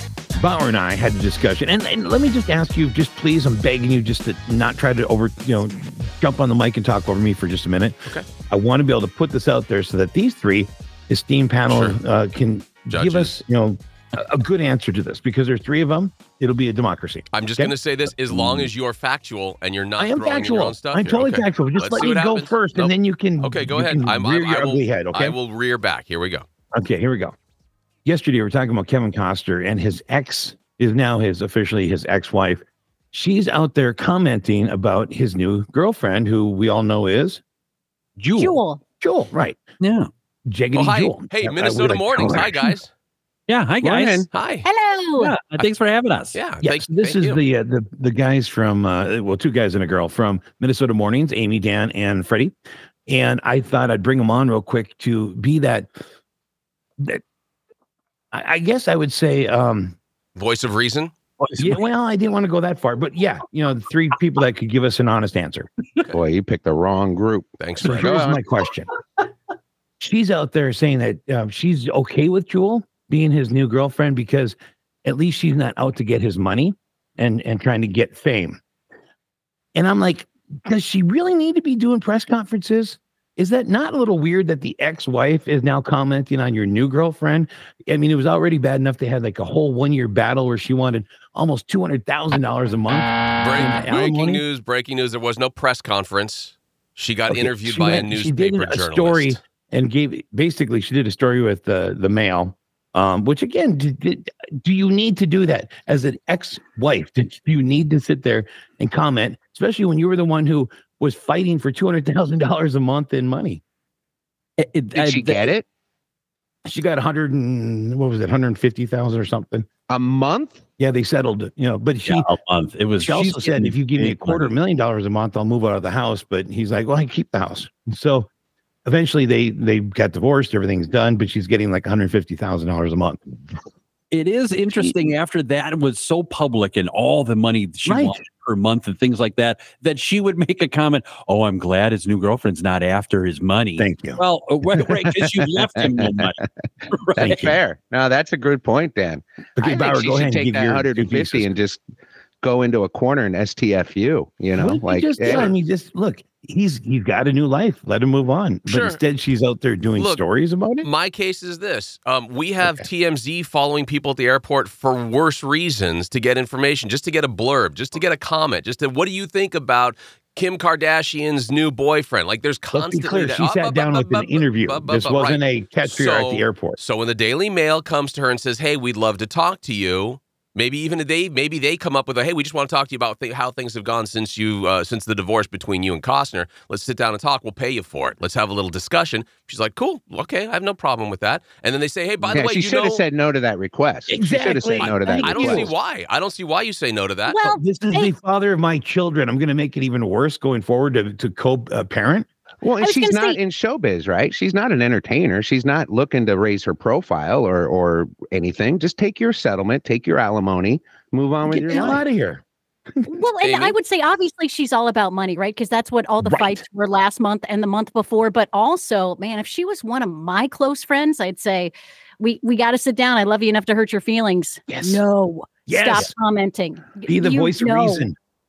Bauer and I had a discussion, and, and let me just ask you, just please, I'm begging you, just to not try to over, you know, jump on the mic and talk over me for just a minute. Okay. I want to be able to put this out there so that these three esteemed panel Sure. uh, can Judges. give us, you know, a, a good answer to this because there's three of them. It'll be a democracy. I'm just Okay. going to say this: as long as you are factual and you're not I am throwing in your factual. own stuff, I'm here, totally okay. factual. Just Let's let see me what go happens. first, Nope. and then you can Okay, go you ahead. can I'm- rear I'm- your I will- ugly head. Okay. I will rear back. Here we go. Okay, here we go. Yesterday, we were talking about Kevin Costner and his ex is now his officially his ex wife. She's out there commenting about his new girlfriend, who we all know is Jewel. Jewel, Jewel. right? Yeah. Jaggedy Oh, hi. Jewel. Hey, Yeah, I- Minnesota we're like, mornings. Hi, correct. guys. Yeah. Hi, guys. Ryan. Hi. Hello. Yeah. uh, Thanks for having us. Yeah. Yes, thank- this thank is you. the, uh, the the guys from uh, well, two guys and a girl from Minnesota Mornings, Amy, Dan, and Freddie. And I thought I'd bring them on real quick to be that. that I, I guess I would say, um, voice of reason. yeah, well, I didn't want to go that far, but yeah, you know, the three people that could give us an honest answer. Boy, you picked the wrong group. Thanks, So Fred. here's on. my question. She's out there saying that um, she's okay with Jewel being his new girlfriend because at least she's not out to get his money and and trying to get fame. And I'm like, does she really need to be doing press conferences? Is that not a little weird that the ex-wife is now commenting on your new girlfriend? I mean, it was already bad enough they had like a whole one-year battle where she wanted almost two hundred thousand dollars a month. Break, breaking alimony? news! Breaking news! There was no press conference. She got Okay, interviewed she by a went- she did newspaper a journalist. story and gave basically she did a story with the the Mail, um, which again, do, do- do you need to do that as an ex-wife? Did you need to sit there and comment, especially when you were the one who was fighting for two hundred thousand dollars a month in money? It- it- Did I- she th- get it? She got a hundred and what was it, hundred fifty thousand or something? A month? Yeah, they settled it, you know. But she yeah, a month. It was. she also she's said, getting if you give me a big quarter money. million dollars a month, I'll move out of the house. But he's like, well, I keep the house. So eventually they they got divorced. Everything's done, but she's getting like $150,000 a month. it is interesting after that was so public and all the money that she Right. wanted per month and things like that that she would make a comment. Oh, I'm glad his new girlfriend's not after his money. Thank you. well, uh, right, because you left him no money. Right. Thank you. Fair. No, that's a good point, Dan. I Okay, think Bauer, she go should ahead and take give that your two 150 pieces. and just go into a corner and STFU. You know, What did you like eh. just hey, tell him? You just look. He's he's got a new life. Let him move on. But Sure. instead, she's out there doing Look, stories about it. My case is this: um, we have TMZ following people at the airport for worse reasons to get information, just to get a blurb, just to get a comment, just to what do you think about Kim Kardashian's new boyfriend? Like, there's Let's be constantly clear. that- She ah, sat bah, down bah, with bah, an bah, interview. bah, bah, This bah, right. wasn't a catcher at So- the airport. So when the Daily Mail comes to her and says, "Hey, we'd love to talk to you," maybe even a day, maybe they come up with a, "Hey, we just want to talk to you about th- how things have gone since you uh, since the divorce between you and Costner. Let's sit down and talk. We'll pay you for it. Let's have a little discussion." She's like, "Cool, okay, I have no problem with that." And then they say, "Hey, by the yeah, way, she you should know, have said no to that request. She should have Exactly. said no to that. I don't request. see why. I don't see why you say no to that." Well, this is the hey- father of my children. I'm going to make it even worse going forward to to co-parent. Well, and was she's gonna not say- in showbiz, right? She's not an entertainer. She's not looking to raise her profile or or anything. Just take your settlement, take your alimony, move on with Get the your hell life. out of here. Well, and Amy? I would say obviously she's all about money, right? Because that's what all the Right. fights were last month and the month before. But also, man, if she was one of my close friends, I'd say we we got to sit down. I love you enough to hurt your feelings. Yes. No. Stop Yes. commenting. Y- Be the you voice know. of reason.